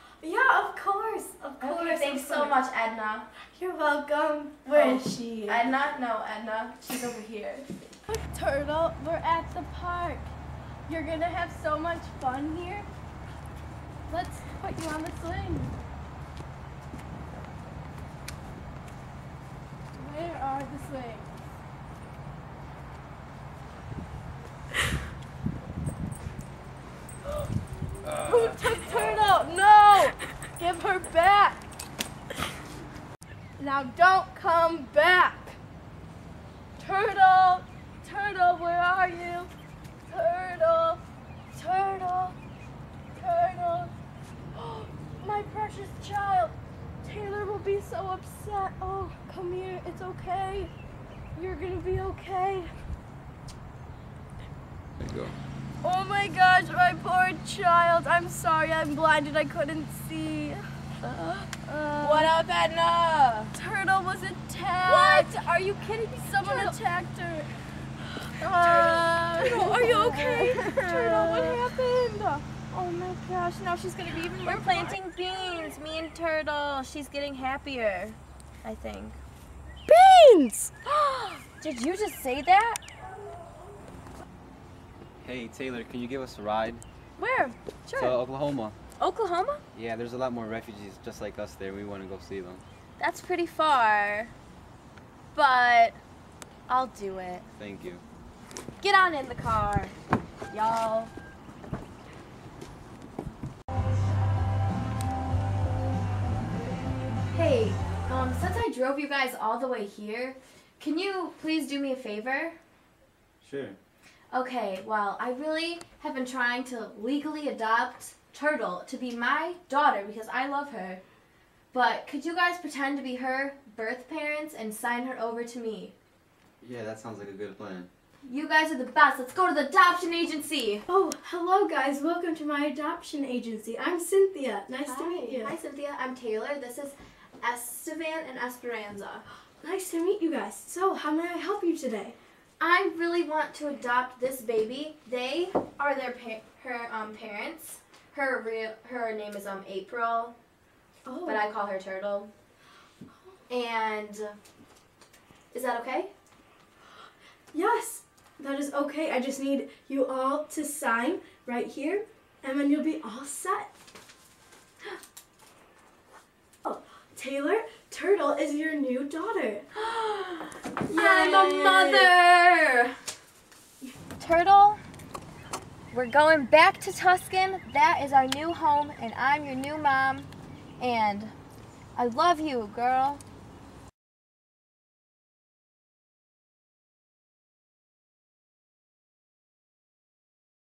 Yeah, of course. Of course. Okay, thanks of so much, Edna. You're welcome. Where is Oh, she? Edna? No, Edna. She's over here. Turtle, we're at the park. You're gonna have so much fun here. Let's put you on the swing. Where are the swings? Who took Turtle? No! Give her back! Now don't come back! Turtle! Turtle, where are you? Turtle! Turtle! Turtle! My precious child! Taylor will be so upset. Oh, come here. It's okay. You're gonna be okay. There you go. Oh my gosh, my poor child. I'm sorry, I'm blinded. I couldn't see. Uh, What up, Edna? Turtle was attacked. What? Are you kidding me? Someone Turtle. attacked her. Uh, Turtle, are you okay? Turtle, what happened? Oh my gosh, now she's gonna be even more We're planting beans. Me and Turtle. She's getting happier. I think. beans. Did you just say that? Hey Taylor, can you give us a ride Where? Sure. to Oklahoma? Oklahoma? Yeah, there's a lot more refugees just like us there. We want to go see them. That's pretty far. But I'll do it. Thank you. Get on in the car, y'all. Um, since I drove you guys all the way here, can you please do me a favor? Sure. Okay, well, I really have been trying to legally adopt Turtle to be my daughter because I love her. But could you guys pretend to be her birth parents and sign her over to me? Yeah, that sounds like a good plan. You guys are the best. Let's go to the adoption agency. Oh, hello guys. Welcome to my adoption agency. I'm Cynthia. Nice to meet you. Hi, Cynthia. I'm Taylor. This is Esteban and Esperanza. Nice to meet you guys. So, how may I help you today? I really want to adopt this baby. They are their pa- her um, parents. Her real her name is um April, Oh, but I call her Turtle. And is that okay? yes, that is okay. I just need you all to sign right here, and then you'll be all set. Oh, Taylor, Turtle is your new daughter. I'm a mother. Turtle, we're going back to Tucson. That is our new home, and I'm your new mom. And I love you, girl.